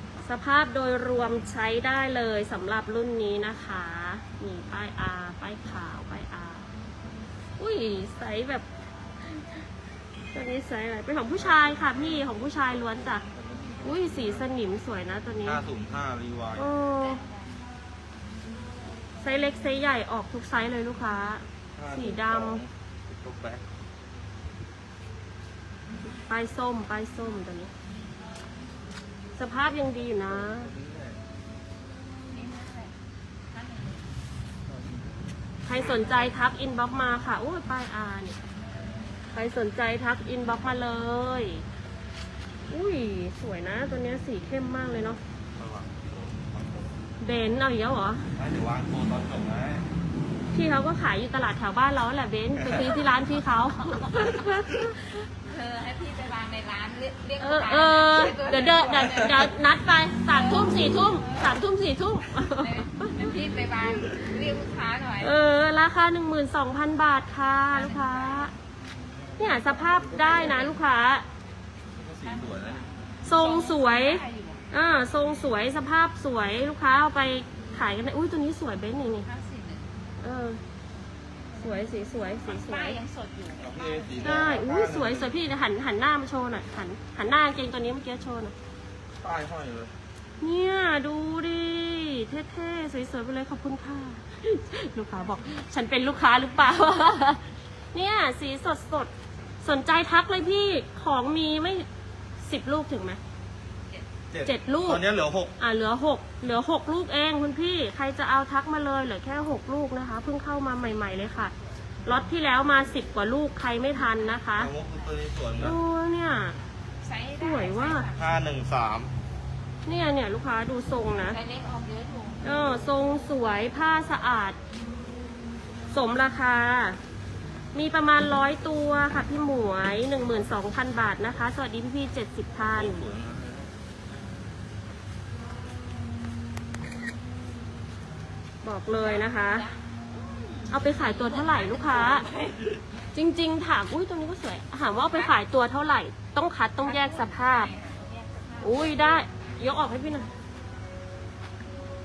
สภาพโดยรวมใช้ได้เลยสำหรับรุ่นนี้นะคะนี่ป้ายอาป้ายขาว ป้าย อาอุ้ยไซส์แบบตัวนี้ไซส์อะไรเป็นของผู้ชายค่ะพี่ของผู้ชายล้วนจ้ะอุ้ยสีสนิมสวยนะตัวนี้ห้าศูนย์ห้ารีวายโอ้ไซส์เล็กไซส์ใหญ่ออกทุกไซส์เลยลูกค้า สีดตุ๊กแบ๊กป้ายส้มป้ายส้มตัวนี้ สภาพยังดีอยู่นะ นี่น่าเลยท่านหนึ่ง ใครสนใจทักอินบ็อกมาค่ะโอ้ยป้ายอาเนี่ยใครสนใจทักอินบ็อกมาเลย อุ้ยสวยนะ ตัวเนี้ยสีเข้มมากเลยเนาะระหว่างเบนซ์เอาอีกแล้วเหรอเดี๋ยววางโปรตอนจบนะพี่เขาก็ขายอยู่ตลาดแถวบ้านเราแหละเบนซ์ไปซื้อที่ร้านพี่เขา เธอให้พี่ไปวางในร้านเรียกเรียกเอลูอกค้าเออเดี๋ยวเดินเดี๋ยวเดี๋ยวนัดไปสามทุ่มสี่ทุ่มสามทุ่มสี่ทุ่มเดี๋ยวพี่ไปวางเรียกลูกค้าหน่อยเออ ราคาหนึ่งหมื่นสองพันบาทค่ะ ลูกค้า เนี่ยสภาพได้นะลูกค้าก็สีสวยนะ ทรงสวย ได้อยู่อ่า ทรงสวยสภาพสวยลูกค้าเอาไปขายกันได้อุ้ยตัวนี้สวยเบนซ์นี่นี่ห้าสิบหนึ่งเออส วยสีสวยสีสวป้ายยยังสดอยู่กับพี่เอสีแดงใช่อุ้ยสวยสวยพี่หันหันหน้ามาโชว์หน่อยหันหันหน้ากางเกงตัวนี้เมื่อกี้โชว์หน่อยป้ายห้อยเลยเนี่ยดูดิเท่ๆสวยๆไปเลยขอบคุณค่ะลูกค้าบอก ฉันเป็นลูกค้าหรือเปล่า เนี่ยสีสดสดๆสนใจทักเลยพี่ของมีไม่สิบลูกถึงไหม เจ็ดลูก ตอนนี้เหลือหกอ่าเหลือหกเหลือหกลูกเองคุณพี่ใครจะเอาทักมาเลยเหลือแค่หกลูกนะคะ เพิ่งเข้ามาใหม่ ๆเลยค่ะล็อตที่แล้วมาสิบกว่าลูกใครไม่ทันนะคะเอางบตัวนี้สวยนะโอ้เนี่ยไซส์สวยว่ะห้าหนึ่งสามเนี่ยเนี่ยลูกค้าดูทรงนะ ไซส์เล็กออกเยอะถูกเออทรงสวยผ้าสะอาด สมราคา มีประมาณร้อยตัวค่ะพี่หมวยหนึ่งหมื่นสองพันบาทนะคะ สวัสดีพี่พี่เจ็ดสิบพัน สวยนะ บอกเลยนะคะ เอาไปขายตัวเท่าไหร่ลูกค้า จริง ๆ ถามอุ้ยตรงนี้ก็สวยถามว่าเอาไปขายตัวเท่าไหร่ ต้องคัดต้องแยกสภาพ อุ้ยได้ ยกออกให้พี่หน่อย